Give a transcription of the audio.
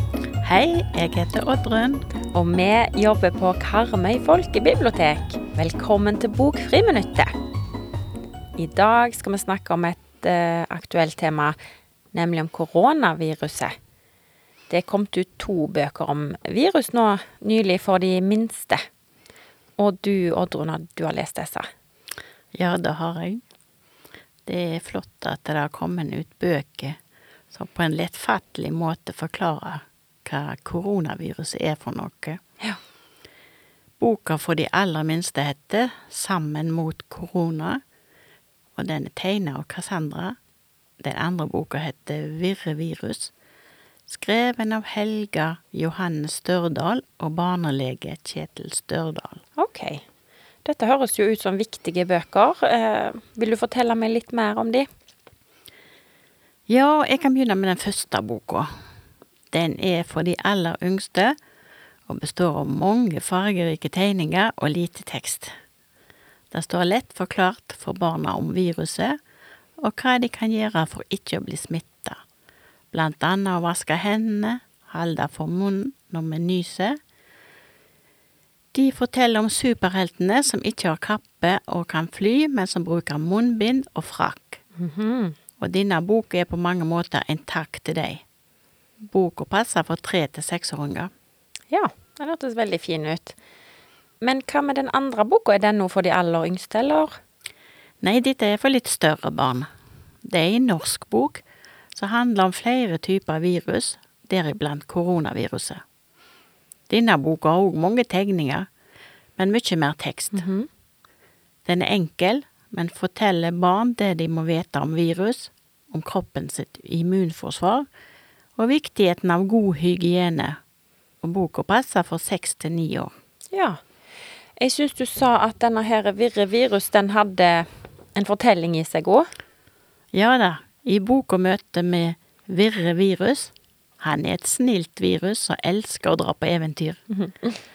Hei, jeg heter Oddrun. og vi jobber på Karmøy folkebibliotek. Velkommen til Bokfriminuttet. I dag skal vi snakke om et uh, aktuelt tema, nemlig om koronaviruset. Det er kommet ut to bøker om virus nå nylig for de minste. Og du, Oddrun, du har lest disse. Ja, det har jeg. Det er flott at det har kommet ut bøker som på en lettfattelig måte forklarer hva koronaviruset er for noe. Ja. Boka for de aller minste heter Sammen mot korona, og den er tegna av Cassandra. Den andre boka heter Virrevirus, skreven av Helga Johanne Størdal og barnelege Kjetil Størdal. Ok. Dette høres jo ut som viktige bøker. Eh, vil du fortelle meg litt mer om de? Ja, jeg kan begynne med den første boka. Den er for de aller yngste, og består av mange fargerike tegninger og lite tekst. Det står lett forklart for barna om viruset, og hva de kan gjøre for ikke å bli smitta. Blant annet å vaske hendene, holde for munnen når vi nyser. De forteller om superheltene som ikke har kappe og kan fly, men som bruker munnbind og frakk. Og denne boka er på mange måter en takk til deg. Boka passer for tre til seksåringer. Ja, den hørtes veldig fin ut. Men hva med den andre boka? Er den noe for de aller yngste, eller? Nei, dette er for litt større barn. Det er en norsk bok som handler om flere typer virus, deriblant koronaviruset. Denne boka har òg mange tegninger, men mye mer tekst. Den er enkel, men forteller barn det de må vite om virus, om kroppen sitt immunforsvar, og viktigheten av god hygiene. Og boka passer for seks til ni år. Ja. Jeg syns du sa at denne her Virre virus, den hadde en fortelling i seg òg. Ja da, i boka møter vi Virre virus. Han er et snilt virus som elsker å dra på eventyr.